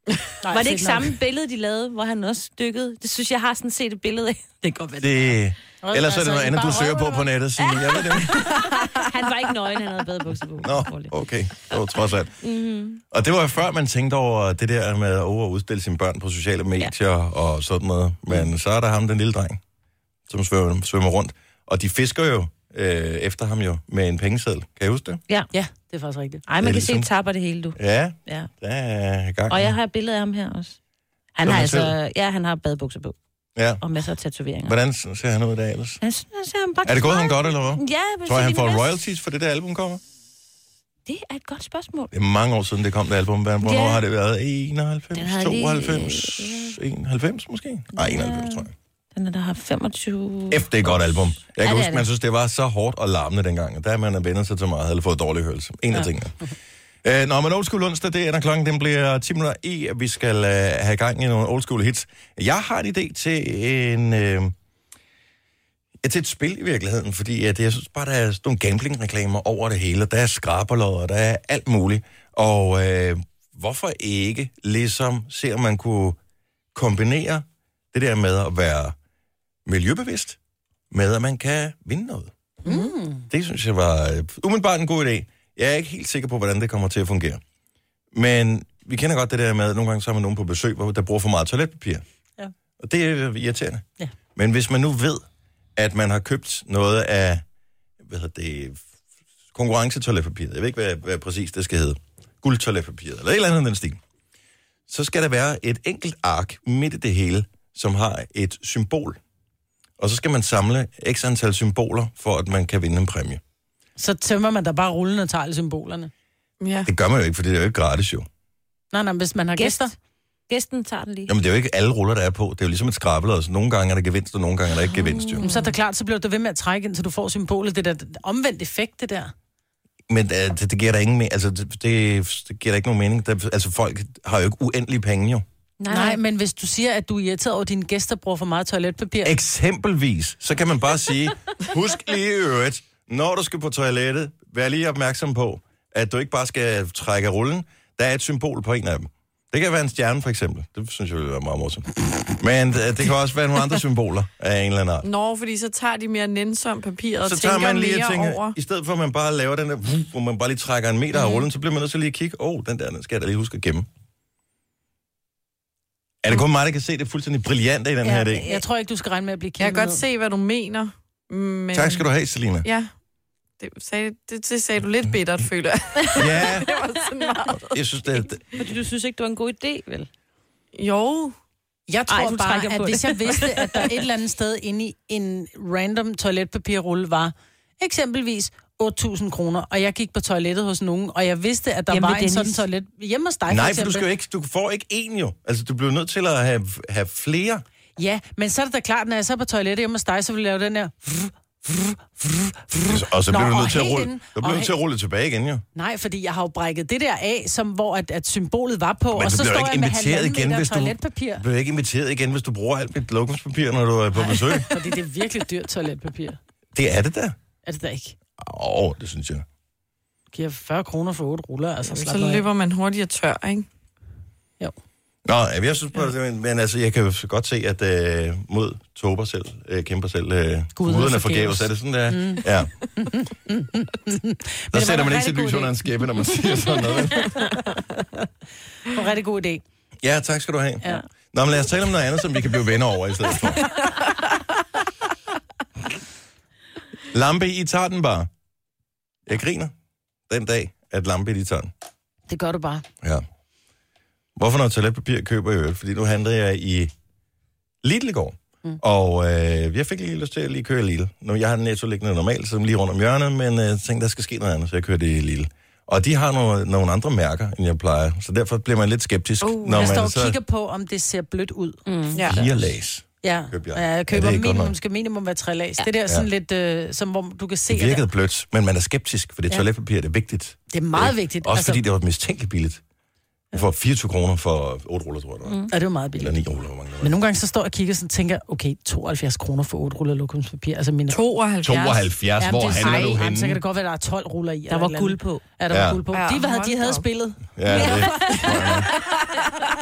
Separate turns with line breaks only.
Nej,
Var det ikke samme billede, de lavede, hvor han også dykkede? Det synes jeg har sådan set et billede af. Det kan godt være.
Det...
Rød,
Ellers er det
altså,
noget
ikke
andet, du
bare
søger
rød,
på på nettet. Signe. Jeg ved det ikke.
Han var ikke nøgen, han havde bedre bukser på.
Nå, okay. Det var trods alt.
Mm-hmm.
Og det var jo før, man tænkte over det der med over at udstille sine børn på sociale medier og sådan noget. Men så er der ham, den lille dreng, som svømmer, svømmer rundt. Og de fisker jo øh, efter ham jo med en pengeseddel. Kan I huske det?
Ja, det er faktisk rigtigt.
Ej, man kan
Det er
se, at
ligesom-
tapper det hele, du.
Ja,
Ja.
der er gang.
Og jeg har et billede af ham her også. Han
Som
har
han
altså, ja, han har badebukser på,
Ja.
og masser af tatoveringer.
Hvordan ser han ud i dag ellers?
Jeg synes, han bare
Er det gået ham godt, eller hvad?
Ja, jeg vil
Tror
sige,
jeg, han
det er
får
bedst.
royalties for det der album kommer?
Det er et godt spørgsmål.
Det er mange år siden, det kom det album. Hvad- Hvornår
Ja.
har det været? 91,
Den har lige-
92, 91 måske? Nej, 91, tror jeg.
Den er der har 25...
F, det er et godt album. Jeg
Mm. det
kan
er
huske,
det.
man synes, det var så hårdt og larmende dengang, og der man er vendt sig til meget, havde fået dårlig hørelse. En af tingene. Øh, Nå, men Old School onsdag, det er, når klokken den bliver 10 minutter i, at vi skal øh, have gang i nogle Old School hits. Jeg har en idé til en... Øh, ja, til et spil i virkeligheden, fordi at jeg synes bare, der er sådan nogle gambling-reklamer over det hele. Der er skraberlodder, der er alt muligt. Og øh, hvorfor ikke ligesom se, om man kunne kombinere det der med at være miljøbevidst med, at man kan vinde noget. Mm. Det synes jeg var øh, umiddelbart en god idé. Jeg er ikke helt sikker på, hvordan det kommer til at fungere. Men vi kender godt det der med, at nogle gange så har man nogen på besøg, hvor der bruger for meget toiletpapir.
Ja.
Og det er øh, irriterende.
Ja.
Men hvis man nu ved, at man har købt noget af hvad hedder det, konkurrencetoiletpapiret, jeg ved ikke, hvad, hvad præcis det skal hedde, guldtoiletpapiret, eller et eller andet i den stil, så skal der være et enkelt ark midt i det hele, som har et symbol og så skal man samle x antal symboler, for at man kan vinde en præmie.
Så tømmer man da bare rullen og tager alle symbolerne.
Ja.
Det gør man jo ikke, for det er jo ikke gratis jo.
Nej, nej, men hvis man har
Gæst.
gæster.
Gæsten tager den lige.
Jamen, det er jo ikke alle ruller, der er på. Det er jo ligesom et skrabelod. Så nogle gange er der gevinst, og nogle gange er der ikke gevinst jo.
Jamen, så er det klart, så bliver du ved med at trække ind, så du får symbolet. Det der omvendt effekt, det der.
Men øh, det, det, giver da ingen me- altså, det, det, det giver da ikke nogen mening. Der, altså, folk har jo ikke uendelige penge jo.
Nej,
Nej, men hvis du siger, at du er irriteret over, at dine gæster bruger for meget toiletpapir,
Eksempelvis, så kan man bare sige, husk lige i øvrigt, når du skal på toilettet, vær lige opmærksom på, at du ikke bare skal trække rullen. Der er et symbol på en af dem. Det kan være en stjerne, for eksempel. Det synes jeg ville være meget morsomt. Men øh, det kan også være nogle andre symboler af en eller anden art.
Nå, fordi så tager de mere nænsomt papir og
Så
tænker
tager man lige
mere
og tænker,
over. Mhm.
i stedet for at man bare laver den der, uh, hvor man bare lige trækker en meter af rullen, så bliver man nødt til lige at kigge, åh, oh, den der, den skal jeg da lige huske at gemme. Er det kun mig, der kan se det fuldstændig brillante i den her idé?
jeg tror ikke, du skal regne med at blive kigget
Jeg kan godt
ned.
se, hvad du mener. Men...
Tak skal du have, Selina.
Ja. Det sagde, det, det sagde du lidt bittert, føler jeg.
Ja,
Det var sådan meget.
jeg synes, det,
fordi du synes ikke, det var en god idé, vel?
Jo,
Oh. Jeg tror
Ej,
Ej,
du
bare,
trækker
at
på
hvis
det.
jeg vidste, at der et eller andet sted inde i en random toiletpapirrulle var eksempelvis 8.000 kroner, og jeg gik på toilettet hos nogen, og jeg vidste, at der
Hjemme
Jamen, var
ved
en sådan
Dennis.
toilet... Hjemme hos dig, for
Nej, for du,
eksempel.
skal jo ikke, du får ikke én jo. Altså, du bliver nødt til at have, have flere.
Ja, men så er det da klart, når jeg så er på toilettet hjemme hos dig, så vil jeg lave den her...
Og så
Nå,
bliver du
og
nødt til at
helt
rulle,
inden-
så bliver du
og
nødt til at rulle tilbage igen jo.
Nej, fordi jeg har jo brækket det der af, som, hvor at, at symbolet var på,
Men
og
du
så
bliver
står
ikke
jeg med
inviteret
halvanden
igen,
meter
hvis du-
toiletpapir.
Du bliver ikke inviteret igen, hvis du bruger alt mit lokumspapir, når du er på besøg.
Fordi det er virkelig dyrt toiletpapir.
Det er det da.
Er det da ikke?
Åh, oh, det synes jeg.
Giver 40 kroner for 8 ruller, altså slap
så
nu af.
løber man hurtigere tør, ikke?
Nå, jamen, jeg synes bare, ja. men altså, jeg kan jo godt se, at øh, mod tober selv, øh, kæmper selv, øh, guderne forgæves.
forgæves.
Er det sådan, der? Mm. Ja.
var
Der sætter
en
man ikke sit
rigtig
lys
god
under
idé.
en skæppe, når man siger sådan noget.
Det var en rigtig god idé.
Ja, tak skal du have. Ja. Nå, men lad os tale om noget andet, som vi kan blive venner over i stedet for. Lampe, I tager den bare. Jeg griner den dag, at lampe, I tager den.
Det gør du bare.
Ja. Hvorfor noget toiletpapir køber jeg i øvrigt? Fordi nu handlede jeg i Lidl i går. Mm. Og øh, jeg fik lige lyst til at lige køre i Lidl. Nu, jeg har den netto liggende normalt, som lige rundt om hjørnet, men øh, jeg tænkte, der skal ske noget andet, så jeg kørte i Lidl. Og de har nogle, nogle andre mærker, end jeg plejer. Så derfor bliver man lidt skeptisk,
Uh,
når
Jeg står
man
og
så...
kigger på, om det ser blødt ud.
Ja.
Fire lags.
Ja,
Køber jeg.
ja
Ja,
jeg
det er
køber
ikke godt
minimum,
nok.
skal minimum være tre lag. Ja. Det der er sådan lidt, øh, som hvor du kan se,
Det
at
virkede blødt, men man er skeptisk, for det ja. toiletpapir det er vigtigt. Øh,
det er meget vigtigt.
Også altså... fordi det var mistænkeligt billigt. For 24 kroner for 8 ruller, tror jeg, det var.
Og Mm. det er jo meget
Eller
billigt.
9 ruller, hvor mange der var.
Men nogle gange så står jeg og kigger og tænker, okay, 72 kroner for 8 ruller lokumspapir. Altså mine
72.
72,
Jamen,
hvor
det er
handler
sej.
du
Jamen, så kan
henne?
det godt være, der er 12 ruller i.
Der
eller et
var
eller
guld
andet.
på.
Ja, der var
Ja.
guld på.
Ja,
De, hvad havde,
hold
de
da
havde
op.
spillet.
Ja, det tror jeg